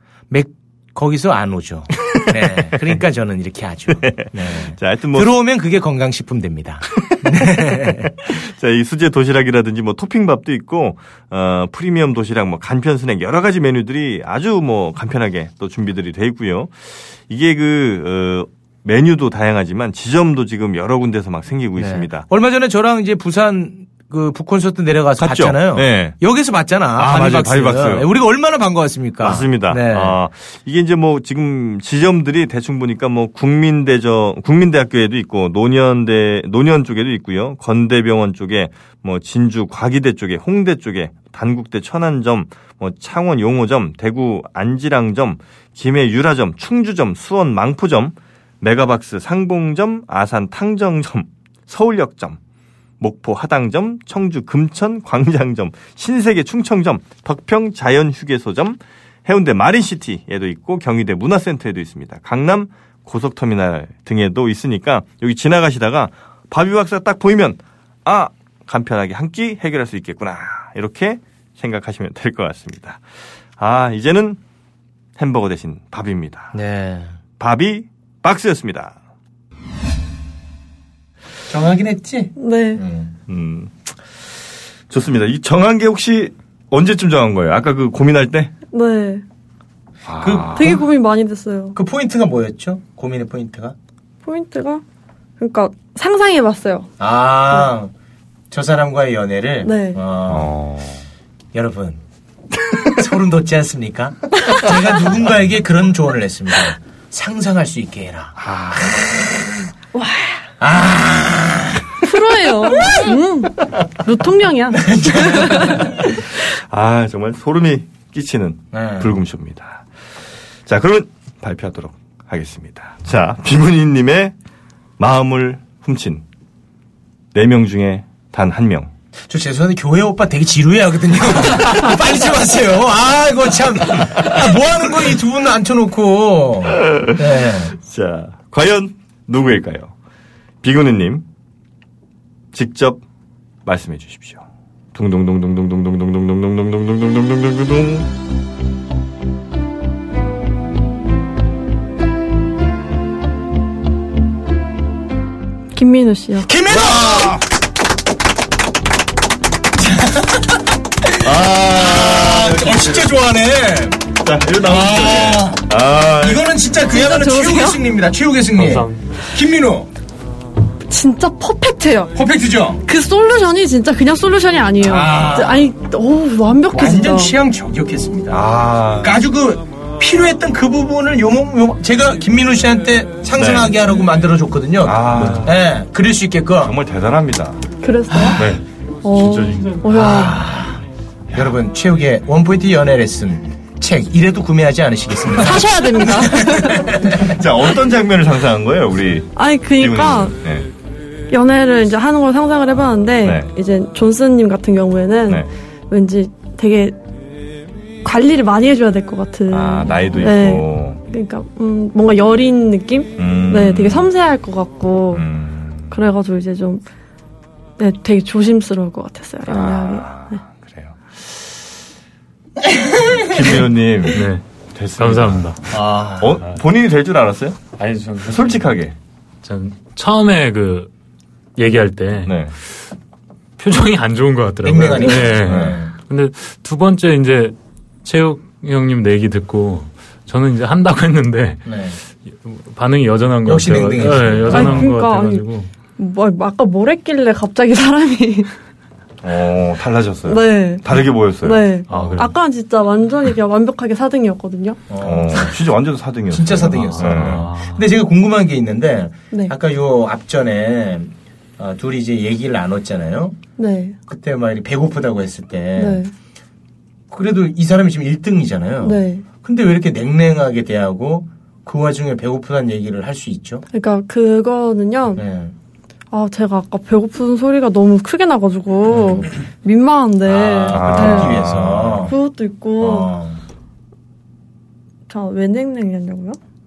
맥 거기서 안 오죠. 네. 그러니까 저는 이렇게 하죠. 네. 자, 하여튼 뭐 들어오면 그게 건강식품 됩니다. 자, 이 수제 도시락이라든지 뭐 토핑밥도 있고 어, 프리미엄 도시락 뭐 간편 스낵 여러 가지 메뉴들이 아주 뭐 간편하게 또 준비들이 돼 있고요. 이게 그 어, 메뉴도 다양하지만 지점도 지금 여러 군데서 막 생기고 네. 있습니다. 얼마 전에 저랑 이제 부산 그 북콘서트 내려가서 갔죠? 봤잖아요. 네. 여기서 봤잖아. 아, 맞아요. 바비박스. 네, 바비박스. 우리가 얼마나 반가웠습니까? 맞습니다. 네. 아, 이게 이제 뭐 지금 지점들이 대충 보니까 뭐 국민대저 국민대학교에도 있고 노년대 노년 쪽에도 있고요. 건대병원 쪽에 뭐 진주 과기대 쪽에 홍대 쪽에 단국대 천안점 뭐 창원 용호점 대구 안지랑점 김해 유라점 충주점 수원 망포점 메가박스 상봉점 아산 탕정점 서울역점 목포 하당점, 청주 금천 광장점, 신세계 충청점, 덕평 자연휴게소점, 해운대 마린시티에도 있고 경희대 문화센터에도 있습니다. 강남 고속터미널 등에도 있으니까 여기 지나가시다가 바비박사 딱 보이면 아 간편하게 한 끼 해결할 수 있겠구나 이렇게 생각하시면 될 것 같습니다. 아 이제는 햄버거 대신 밥입니다. 네. 밥이 박스였습니다. 정하긴 했지? 네. 음. 좋습니다. 이 정한 게 혹시 언제쯤 정한 거예요? 아까 그 고민할 때? 네. 아. 되게 고민 많이 됐어요. 그 포인트가 뭐였죠? 고민의 포인트가? 포인트가 그러니까 상상해 봤어요. 아, 저 사람과의 연애를. 네. 어, 여러분, 소름 돋지 않습니까? 아, 제가 누군가에게 그런 조언을 했습니다. 상상할 수 있게 해라. 와. 프로예요. 응. 노통령이야. 아 정말 소름이 끼치는 불금쇼입니다. 자 그러면 발표하도록 하겠습니다. 자 비문희님의 마음을 훔친 네 명 중에 단 한 명. 저 죄송한데 교회 오빠 되게 지루해 하거든요. 빨리 좀 하세요. 아, 이거 참. 아, 뭐 하는 거이 두 분 앉혀놓고. 네. 자 과연 누구일까요? 비구니님 직접 말씀해 주십시오. 둥둥둥둥둥둥둥둥둥둥둥둥둥둥둥둥둥둥. 김민우 씨요. 김민우! 아, 어, 진짜 좋아하네. 자, 이거 나와. 아, 이거는 진짜 그야말로 진짜 최후의 좋으세요? 승리입니다. 최후의 승리. 김민우, 진짜 퍼펙트예요. 퍼펙트죠? 그 솔루션이 진짜 그냥 솔루션이 아니에요. 아. 아. 니 어우, 완벽해, 진짜. 완전 취향 저격했습니다. 아. 그러니까 아주 그 필요했던 그 부분을 요목, 요목 제가 김민우 씨한테 상승하게 네. 하라고 만들어줬거든요. 아. 예, 그릴 수 있게끔. 정말 대단합니다. 그랬어요? 네. 어. 어야. 여러분, 최욱의 원포인트 연애 레슨 책, 이래도 구매하지 않으시겠습니까? 사셔야 됩니다. 자, 어떤 장면을 상상한 거예요, 우리? 아니, 그니까, 이분은? 네. 연애를 이제 하는 걸 상상을 해봤는데, 네. 이제 존슨님 같은 경우에는 네. 왠지 되게 관리를 많이 해줘야 될 것 같은. 아, 나이도 네. 있고. 그러니까, 음, 뭔가 여린 느낌? 음. 네, 되게 섬세할 것 같고, 그래가지고 이제 좀, 네, 되게 조심스러울 것 같았어요, 연애하기. 네. 아, 김민호님. 네. 됐습니다. 감사합니다. 아. 어, 본인이 될 줄 알았어요? 아니, 전 솔직하게. 전 처음에 그 얘기할 때 네. 표정이 안 좋은 것 같더라고요. 냉랭하니까. 네. 네. 근데 두 번째 이제 체육 형님 내기 듣고 저는 이제 한다고 했는데 네. 예. 반응이 여전한 것 역시 같아요. 냉랭해지셨구나. 네, 여전한 아니, 그러니까, 것 같아가지고 뭐, 아까 뭘 했길래 갑자기 사람이. 어, 달라졌어요. 네. 다르게 보였어요. 네. 아, 그래요? 아까 는 진짜 완전히 그냥 완벽하게 4등이었거든요. 어, 진짜 완전 4등이었어요. 진짜 4등이었어요. 아. 근데 제가 궁금한 게 있는데, 네. 아까 요 앞전에 어, 둘이 이제 얘기를 나눴잖아요. 네. 그때 막 이렇게 배고프다고 했을 때. 네. 그래도 이 사람이 지금 1등이잖아요. 네. 근데 왜 이렇게 냉랭하게 대하고 그 와중에 배고프다는 얘기를 할 수 있죠? 그러니까 그거는요. 네. 아, 제가 아까 배고픈 소리가 너무 크게 나가지고 민망한데. 아, 그걸 네. 담기 위해서. 그것도 있고. 어. 자, 왜 냉랭이냐고요?